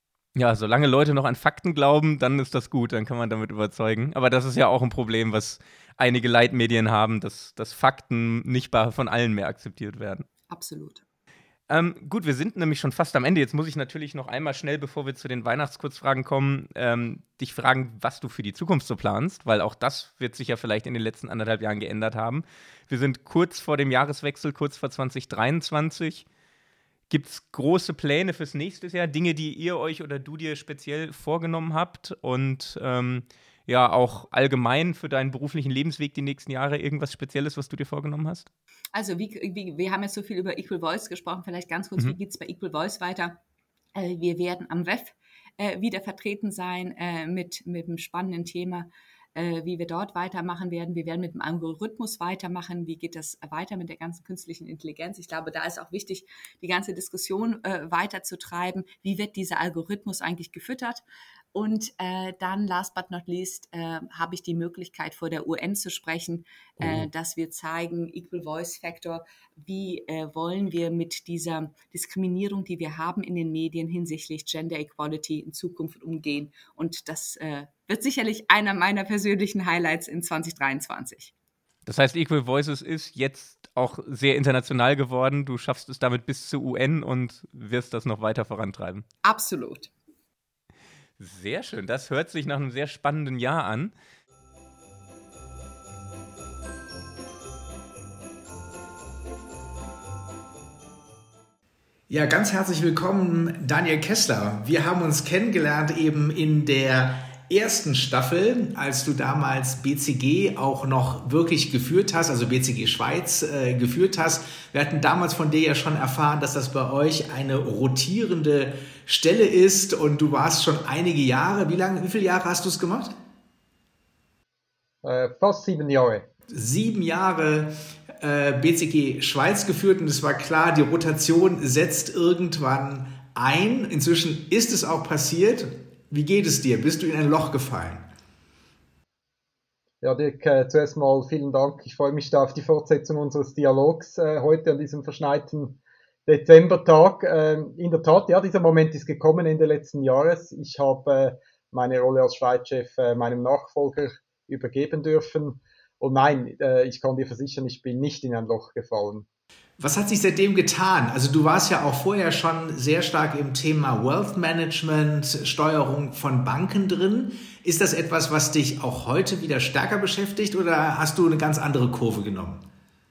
Ja, solange Leute noch an Fakten glauben, dann ist das gut, dann kann man damit überzeugen. Aber das ist ja auch ein Problem, was einige Leitmedien haben, dass, dass Fakten nicht von allen mehr akzeptiert werden. Absolut. Ähm, gut, wir sind nämlich schon fast am Ende. Jetzt muss ich natürlich noch einmal schnell, bevor wir zu den Weihnachtskurzfragen kommen, ähm, dich fragen, was du für die Zukunft so planst, weil auch das wird sich ja vielleicht in den letzten anderthalb Jahren geändert haben. Wir sind kurz vor dem Jahreswechsel, kurz vor 2023. Gibt es große Pläne fürs nächste Jahr, Dinge, die ihr euch oder du dir speziell vorgenommen habt und ähm, ja auch allgemein für deinen beruflichen Lebensweg die nächsten Jahre irgendwas Spezielles, was du dir vorgenommen hast? Also wie, wie wir haben jetzt so viel über Equal Voice gesprochen, vielleicht ganz kurz, mhm. wie geht es bei Equal Voice weiter? Äh, wir werden am WEF äh, wieder vertreten sein äh, mit, mit einem spannenden Thema äh, wie wir dort weitermachen werden. Wir werden mit dem Algorithmus weitermachen. Wie geht das weiter mit der ganzen künstlichen Intelligenz? Ich glaube, da ist auch wichtig, die ganze Diskussion äh, weiterzutreiben. Wie wird dieser Algorithmus eigentlich gefüttert? Und äh, dann, last but not least, äh, habe ich die Möglichkeit, vor der UN zu sprechen, äh, mhm. dass wir zeigen, Equal Voice Factor, wie äh, wollen wir mit dieser Diskriminierung, die wir haben in den Medien hinsichtlich Gender Equality in Zukunft umgehen. Und das äh, wird sicherlich einer meiner persönlichen Highlights in 2023. Das heißt, Equal Voices ist jetzt auch sehr international geworden. Du schaffst es damit bis zur UN und wirst das noch weiter vorantreiben. Absolut. Sehr schön. Das hört sich nach einem sehr spannenden Jahr an. Ja, ganz herzlich willkommen, Daniel Kessler. Wir haben uns kennengelernt eben in der ersten Staffel, als du damals BCG auch noch wirklich geführt hast, also BCG Schweiz äh, geführt hast. Wir hatten damals von dir ja schon erfahren, dass das bei euch eine rotierende Stelle ist und du warst schon einige Jahre. Wie lange, wie viele Jahre hast du es gemacht? Äh, fast sieben Jahre. Sieben Jahre äh, BCG Schweiz geführt und es war klar, die Rotation setzt irgendwann ein. Inzwischen ist es auch passiert. Wie geht es dir? Bist du in ein Loch gefallen? Ja, Dirk, äh, zuerst mal vielen Dank. Ich freue mich da auf die Fortsetzung unseres Dialogs äh, heute an diesem verschneiten Dezembertag. Äh, in der Tat, ja, dieser Moment ist gekommen Ende letzten Jahres. Ich habe äh, meine Rolle als Schweizchef äh, meinem Nachfolger übergeben dürfen. Und nein, äh, ich kann dir versichern, ich bin nicht in ein Loch gefallen. Was hat sich seitdem getan? Also du warst ja auch vorher schon sehr stark im Thema Wealth Management, Steuerung von Banken drin. Ist das etwas, was dich auch heute wieder stärker beschäftigt oder hast du eine ganz andere Kurve genommen?